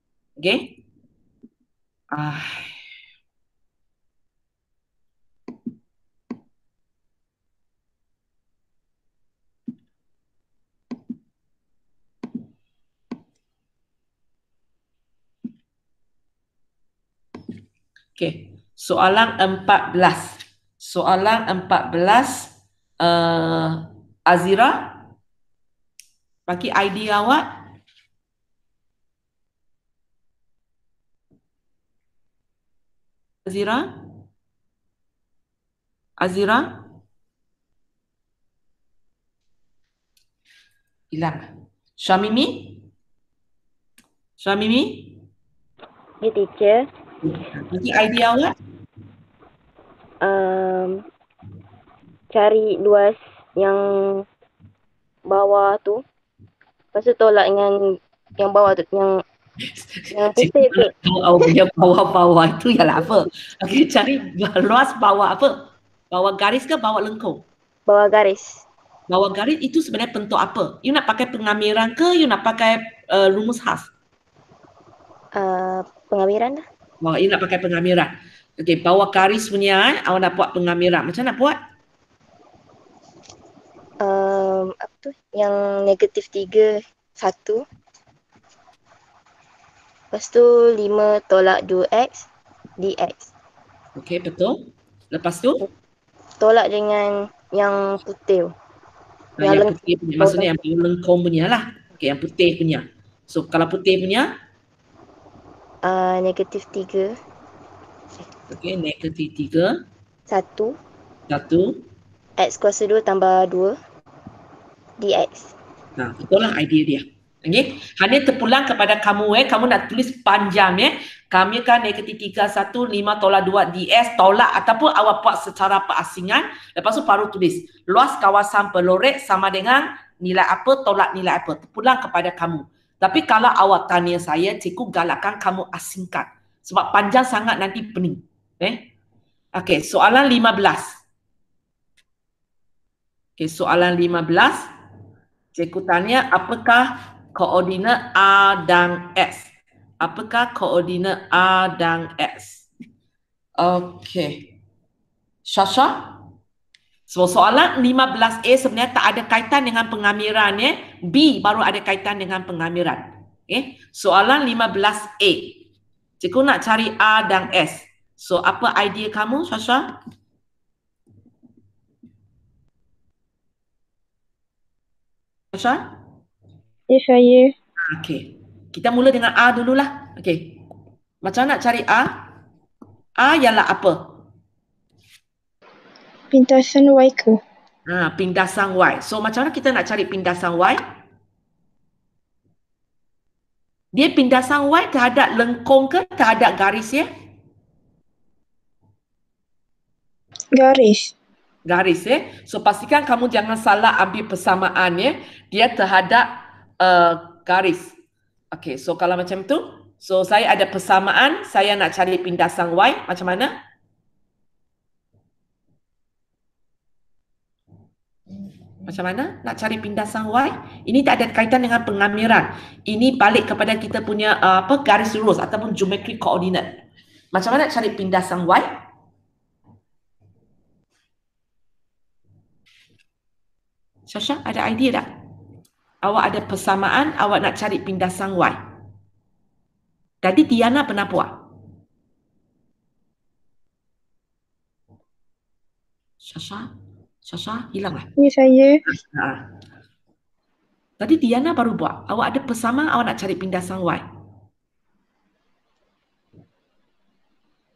Okay. Ah. Okey, soalan 14. Soalan 14 uh, Azira bagi idea awak. Azira? Azira? Hilang. Syamimi? Syamimi? Ya, teacher. Nanti idea awak? Um, cari luas yang bawah tu. Lepas tu tolak dengan yang bawah tu, yang yang putih tu. Tahu awak punya bawah-bawah itu ialah apa? Okey, cari luas bawah apa? Bawah garis ke bawah lengkung? Bawah garis. Bawah garis itu sebenarnya bentuk apa? You nak pakai pengamiran ke? You nak pakai uh, rumus khas? Uh, pengamiran dah. Bawah, you nak pakai pengamiran. Okey, bawah garis punya, eh, awak nak buat pengamiran. Macam nak buat? Um, apa tu? Yang negatif tiga, satu. Lepas tu lima tolak dua X, dx. Okey, betul. Lepas tu? Tolak dengan yang putih. Ah, yang, yang putih punya. Maksudnya yang lengkung punya lah. Okey, yang putih punya. So, kalau putih punya? Uh, negatif tiga. Okey, negatif tiga. Satu. Satu. X kuasa dua tambah dua. Dx. Nah, betul lah idea dia. Okay. Hanya terpulang kepada kamu eh. Kamu nak tulis panjang eh. Kami kan negatif tiga satu lima tolak dua ds tolak ataupun awak buat secara perasingan. Lepas tu baru tulis. Luas kawasan pelorek sama dengan nilai apa tolak nilai apa. Terpulang kepada kamu. Tapi kalau awak tanya saya, cikgu galakkan kamu asingkan. Sebab panjang sangat nanti pening. Eh? Okey, soalan 15. Okey, soalan 15. Cikgu tanya, apakah koordinat A dan S? Apakah koordinat A dan S? Okey. Shasha? So soalan 15A sebenarnya tak ada kaitan dengan pengamiran ya. B baru ada kaitan dengan pengamiran. Okay. Soalan 15A. Cikgu nak cari A dan S. So apa idea kamu Shasha? Shasha? Ya saya. Okey. Kita mula dengan A dululah. Okey. Macam nak cari A? A ialah apa? Pintasan Y ke? Ha, pindasan Y. So macam mana kita nak cari pindasan Y? Dia pindasan Y terhadap lengkung ke terhadap garis ya? Garis. Garis ya. So pastikan kamu jangan salah ambil persamaan ya. Dia terhadap uh, garis. Okay, so kalau macam tu, so saya ada persamaan, saya nak cari pindasan Y, macam mana? Macam mana nak cari pindasan Y? Ini tak ada kaitan dengan pengamiran. Ini balik kepada kita punya uh, apa garis lurus ataupun geometri koordinat. Macam mana nak cari pindasan Y? Syasha, ada idea tak? Awak ada persamaan, awak nak cari pindasan Y. Tadi Tiana pernah buat. Syasha? Syasha, hilanglah. Ya saya. Ha. Tadi Diana baru buat. Awak ada persamaan, awak nak cari pindasan Y.